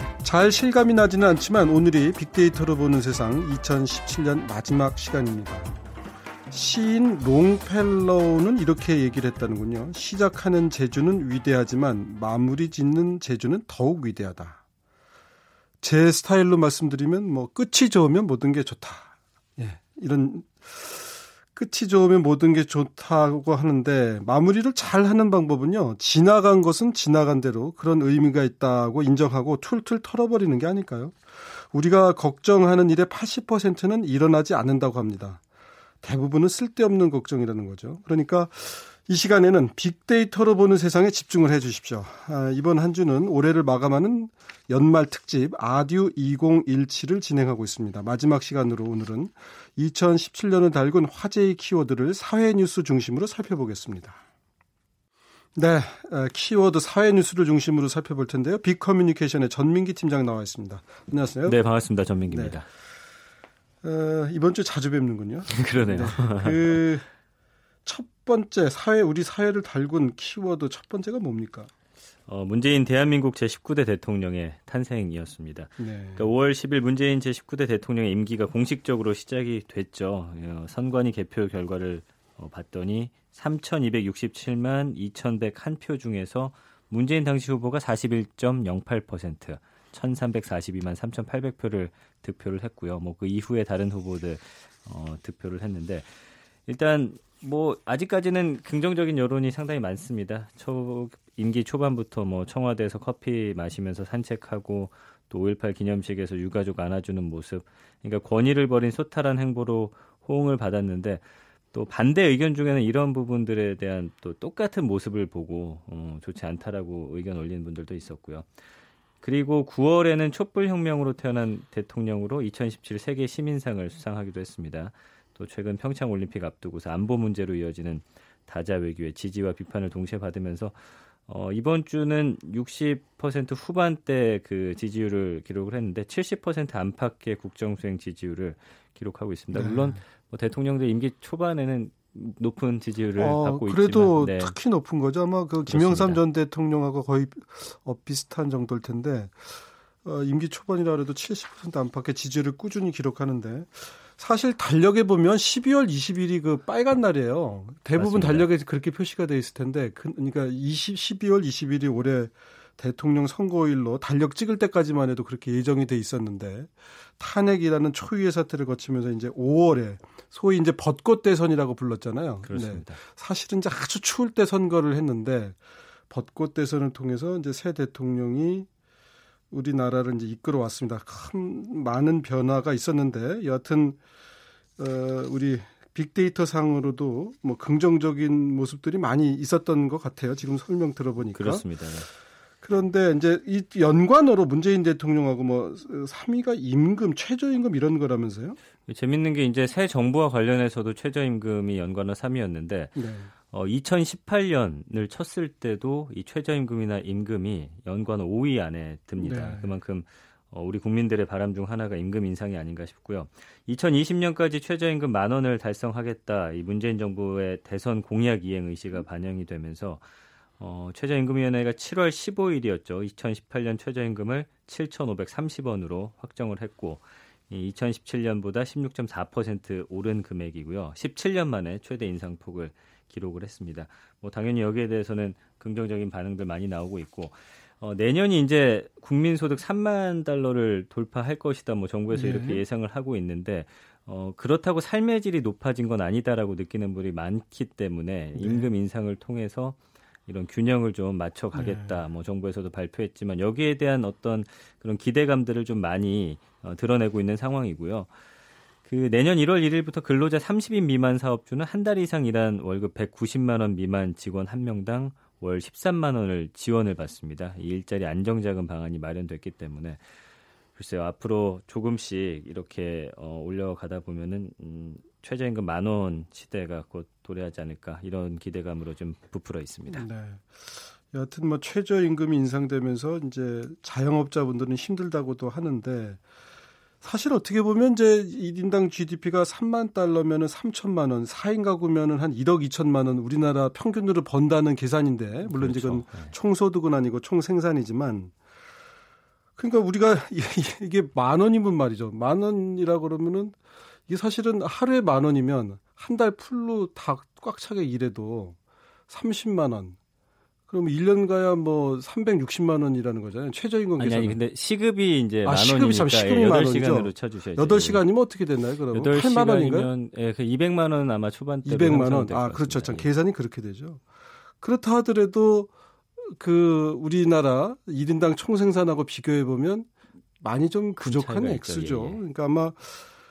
잘 실감이 나지는 않지만 오늘이 빅데이터로 보는 세상 2017년 마지막 시간입니다. 시인 롱펠로우는 이렇게 얘기를 했다는군요. 시작하는 제주는 위대하지만 마무리 짓는 제주는 더욱 위대하다. 제 스타일로 말씀드리면 뭐 끝이 좋으면 모든 게 좋다. 예, 이런 끝이 좋으면 모든 게 좋다고 하는데 마무리를 잘 하는 방법은요. 지나간 것은 지나간 대로 그런 의미가 있다고 인정하고 툴툴 털어버리는 게 아닐까요? 우리가 걱정하는 일의 80%는 일어나지 않는다고 합니다. 대부분은 쓸데없는 걱정이라는 거죠. 그러니까 이 시간에는 빅데이터로 보는 세상에 집중을 해 주십시오. 아, 이번 한 주는 올해를 마감하는 연말 특집 아듀 2017을 진행하고 있습니다. 마지막 시간으로 오늘은 2017년을 달군 화제의 키워드를 사회 뉴스 중심으로 살펴보겠습니다. 네, 키워드 사회 뉴스를 중심으로 살펴볼 텐데요. 빅 커뮤니케이션의 전민기 팀장 나와 있습니다. 안녕하세요. 네, 반갑습니다. 전민기입니다. 네. 어, 이번 주 자주 뵙는군요. 그러네요. 네, 그 첫 번째 사회 우리 사회를 달군 키워드 첫 번째가 뭡니까? 어, 문재인 대한민국 제19대 대통령의 탄생이었습니다. 네. 그러니까 5월 10일 문재인 제19대 대통령의 임기가 공식적으로 시작이 됐죠. 어, 선관위 개표 결과를 어, 봤더니 3,267만 2,101표 중에서 문재인 당시 후보가 41.08%, 1,342만 3,800표를 득표를 했고요. 뭐 그 이후에 다른 후보들 어, 득표를 했는데 일단 뭐 아직까지는 긍정적인 여론이 상당히 많습니다. 초 임기 초반부터 뭐 청와대에서 커피 마시면서 산책하고 또 5.18 기념식에서 유가족 안아주는 모습, 그러니까 권위를 버린 소탈한 행보로 호응을 받았는데 또 반대 의견 중에는 이런 부분들에 대한 또 똑같은 모습을 보고 어, 좋지 않다라고 의견 올리는 분들도 있었고요. 그리고 9월에는 촛불 혁명으로 태어난 대통령으로 2017 세계 시민상을 수상하기도 했습니다. 또 최근 평창 올림픽 앞두고서 안보 문제로 이어지는 다자 외교의 지지와 비판을 동시에 받으면서 어, 이번 주는 60% 후반대 그 지지율을 기록을 했는데 70% 안팎의 국정수행 지지율을 기록하고 있습니다. 네. 물론 뭐 대통령들 임기 초반에는 높은 지지율을 어, 받고 그래도 있지만 그래도 네. 특히 높은 거죠. 아마 그 김영삼 전 대통령하고 거의 어, 비슷한 정도일 텐데 어, 임기 초반이라 그래도 70% 안팎의 지지율을 꾸준히 기록하는데 사실 달력에 보면 12월 20일이 그 빨간 날이에요. 대부분 맞습니다. 달력에 그렇게 표시가 돼 있을 텐데 그, 그러니까 20, 12월 20일이 올해 대통령 선거일로 달력 찍을 때까지만 해도 그렇게 예정이 돼 있었는데 탄핵이라는 초유의 사태를 거치면서 이제 5월에 소위 이제 벚꽃 대선이라고 불렀잖아요. 그렇습니다. 네. 사실은 이제 아주 추울 때 선거를 했는데 벚꽃 대선을 통해서 이제 새 대통령이 우리나라를 이제 이끌어 왔습니다. 큰 많은 변화가 있었는데 여하튼 어 우리 빅데이터 상으로도 뭐 긍정적인 모습들이 많이 있었던 것 같아요. 지금 설명 들어보니까. 그렇습니다. 네. 그런데 이제 이 연관어로 문재인 대통령하고 뭐 3위가 임금, 최저임금 이런 거라면서요? 재밌는 게 이제 새 정부와 관련해서도 최저임금이 연관어 3위였는데 네. 어, 2018년을 쳤을 때도 이 최저임금이나 임금이 연관 5위 안에 듭니다. 네. 그만큼 어, 우리 국민들의 바람 중 하나가 임금 인상이 아닌가 싶고요. 2020년까지 최저임금 만 원을 달성하겠다 이 문재인 정부의 대선 공약 이행 의지가 반영이 되면서 어, 최저임금위원회가 7월 15일이었죠. 2018년 최저임금을 7,530원으로 확정을 했고 이 2017년보다 16.4% 오른 금액이고요. 17년 만에 최대 인상폭을 기록을 했습니다. 뭐 당연히 여기에 대해서는 긍정적인 반응들 많이 나오고 있고 어, 내년이 이제 국민소득 3만 달러를 돌파할 것이다. 뭐 정부에서 네. 이렇게 예상을 하고 있는데 어, 그렇다고 삶의 질이 높아진 건 아니다라고 느끼는 분이 많기 때문에 네. 임금 인상을 통해서 이런 균형을 좀 맞춰 가겠다. 네. 뭐 정부에서도 발표했지만 여기에 대한 어떤 그런 기대감들을 좀 많이 어, 드러내고 있는 상황이고요. 그 내년 1월 1일부터 근로자 30인 미만 사업주는 한 달 이상 일한 월급 190만 원 미만 직원 한 명당 월 13만 원을 지원을 받습니다. 이 일자리 안정자금 방안이 마련됐기 때문에 글쎄요 앞으로 조금씩 이렇게 어, 올려가다 보면은 음, 최저임금 만 원 시대가 곧 도래하지 않을까 이런 기대감으로 좀 부풀어 있습니다. 네. 여하튼 뭐 최저임금이 인상되면서 이제 자영업자분들은 힘들다고도 하는데 사실 어떻게 보면 이제 1인당 GDP가 3만 달러면은 3천만 원, 4인 가구면은 한 1억 2천만 원 우리나라 평균으로 번다는 계산인데 물론 그렇죠. 이건 네. 총소득은 아니고 총생산이지만 그러니까 우리가 이게 만 원이면 말이죠. 만 원이라 그러면은 이게 사실은 하루에 만 원이면 한 달 풀로 다 꽉 차게 일해도 30만 원, 그럼 1년 가야 뭐 360만 원이라는 거잖아요. 최저임금 계산. 아니, 아니 근데 시급이 이제 아, 만 시급이 참 시급이 예, 8시간으로 쳐 주셔야죠. 8시간이면 어떻게 됐나요? 그러면 8만 원인가요? 예, 그 200만 원 아마 초반대 200만 원. 아, 그렇죠. 참 예. 계산이 그렇게 되죠. 그렇다 하더라도 그 우리나라 1인당 총생산하고 비교해 보면 많이 좀 부족한 액수죠. 예, 예. 그러니까 아마